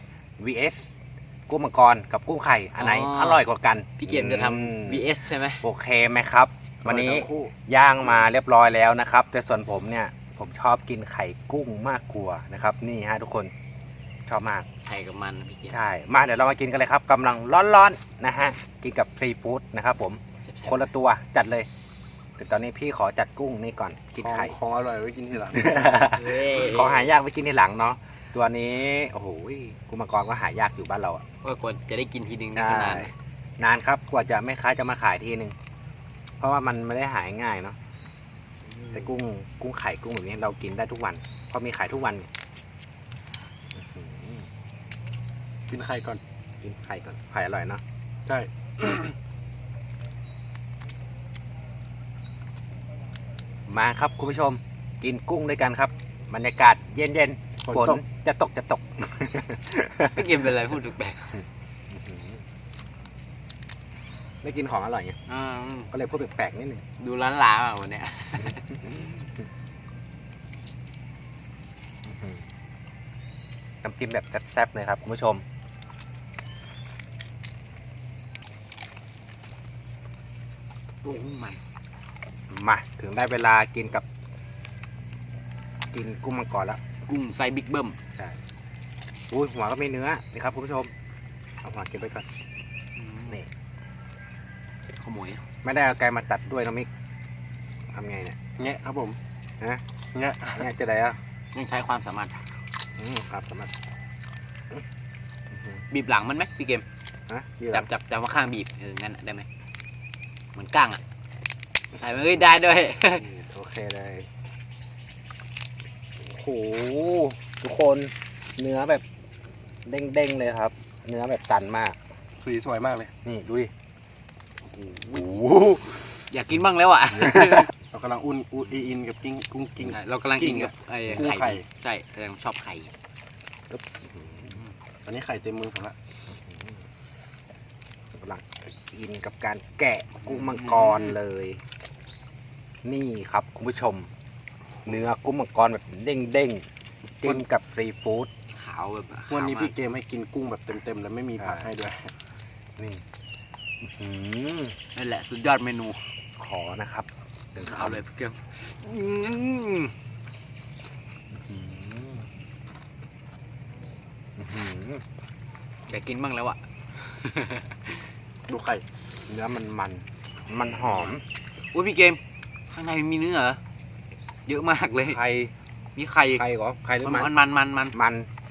vs กุ้งมังกรกับกุ้งไข่อันไหนอ๋ออร่อยกว่ากันพี่เกมจะทอืมำ VS ใช่ไหม โอเคไหมครับ วันนี้ทั้งคู่ย่างมาเรียบร้อยแล้วนะครับ แต่ส่วนผมเนี่ยผมชอบกินไข่กุ้งมากกว่านะครับ นี่ฮะทุกคนชอบมาก ไข่กับมันนะพี่เกมใช่ มาเดี๋ยวเรามากินกันเลยครับกำลังร้อนๆนะฮะ กินกับซีฟู้ดนะครับผม แซ่บๆคนละตัวจัดเลยแต่ตอนนี้พี่ขอจัดกุ้งนี่ก่อนกินไข่ ของของอร่อยไว้กินทีหลังเฮ้ยขอหายากไปกินทีหลังเนาะ ตัวนี้โอ้โหกุ้งมังกรก็หายากอยู่บ้านเราอะว่ากว่าจะได้กินทีนึงนี่ใช่ก็นานนะนานครับกว่าจะไม่ค้าจะมาขายทีหนึ่งเพราะว่ามันไม่ได้หายง่ายเนาะ แต่กุ้งกุ้งไข่กุ้งแบบนี้เรากินได้ทุกวันเพราะมีขายทุกวันไงอื้อหือ กินไข่ก่อน กินไข่ก่อน ไข่อร่อยเนาะใช่ มาครับคุณผู้ชม กินกุ้งด้วยกันครับ บรรยากาศเย็นๆฝนฝนตก จะตกจะตกพี่เกมเป็นอะไรพูดแปลกไม่กินของอร่อยไงๆอืมก็เลยพูดแปลกๆนิดนึงดูร้านลาอะวันเนี้ยน้ำจิ้มแบบแซ่บๆเลยครับคุณผู้ชม โอ้มัน มา ถึงได้เวลากินกับ กินกุ้งมังกรแล้ว กุ้งไซส์บิ๊กเบิ้มใช่อุ้ยหัวก็มีเนื้อนี่ครับคุณผู้ชม เอาหัวเก็บไว้ก่อนอืมนี่ ขโมยไม่ได้เอาไก่มาตัดด้วยน้องมิกทำไงเนี่ยแงะครับผมฮะแงะเนี่ยจะได้อะยังใช้ความสามารถอืมครับสามารถอื้อหือบีบหลังมันไหมพี่เกม ฮะเยอะจับจับจับมาข้างบีบเอองั้นอะได้ไหม เหมือนก้างอะได้ไหมเอ้ยได้ด้วยนี่โอเคเลยโอ้โหทุกคนเนื้อแบบเด้งๆเลยครับ เนื้อแบบตันมาก สีสวยมากเลย นี่ดูดิโอ้โหอยากกินบ้างแล้วอะ เรากำลังอุ่นอุ่นอินกับกิ้งกุ้งกิ้ง เรากำลังกินกับไอ้กุ้งไข่ ไข่ ใช่แสดงว่าชอบไข่ตอนนี้ไข่เต็มมือผมละ กำลังอินกับการแกะกุ้งมังกรเลย นี่ครับคุณผู้ชม เนื้อกุ้งมังกรแบบเด้งๆจิ้มกับซีฟู้ดขาวแบบวันนี้ขาวมากพี่เกมให้กินกุ้งแบบเต็มๆแล้วไม่มีผักใช่ให้ด้วย นี่อื้อหือนั่นแหละสุดยอดเมนู ขอนะครับถึงเอาคำเลยพี่เกมอื้อหืออยากกินบ้างแล้วอะ ดูไข่ เนื้อมันมัน มันหอม อุ้ยพี่เกม ข้างในมีเนื้อเหรอเยอะมากเลย ไข่ มีไข่ไข่เหรอ ไข่หรือมัมันนมันมันมัน มัน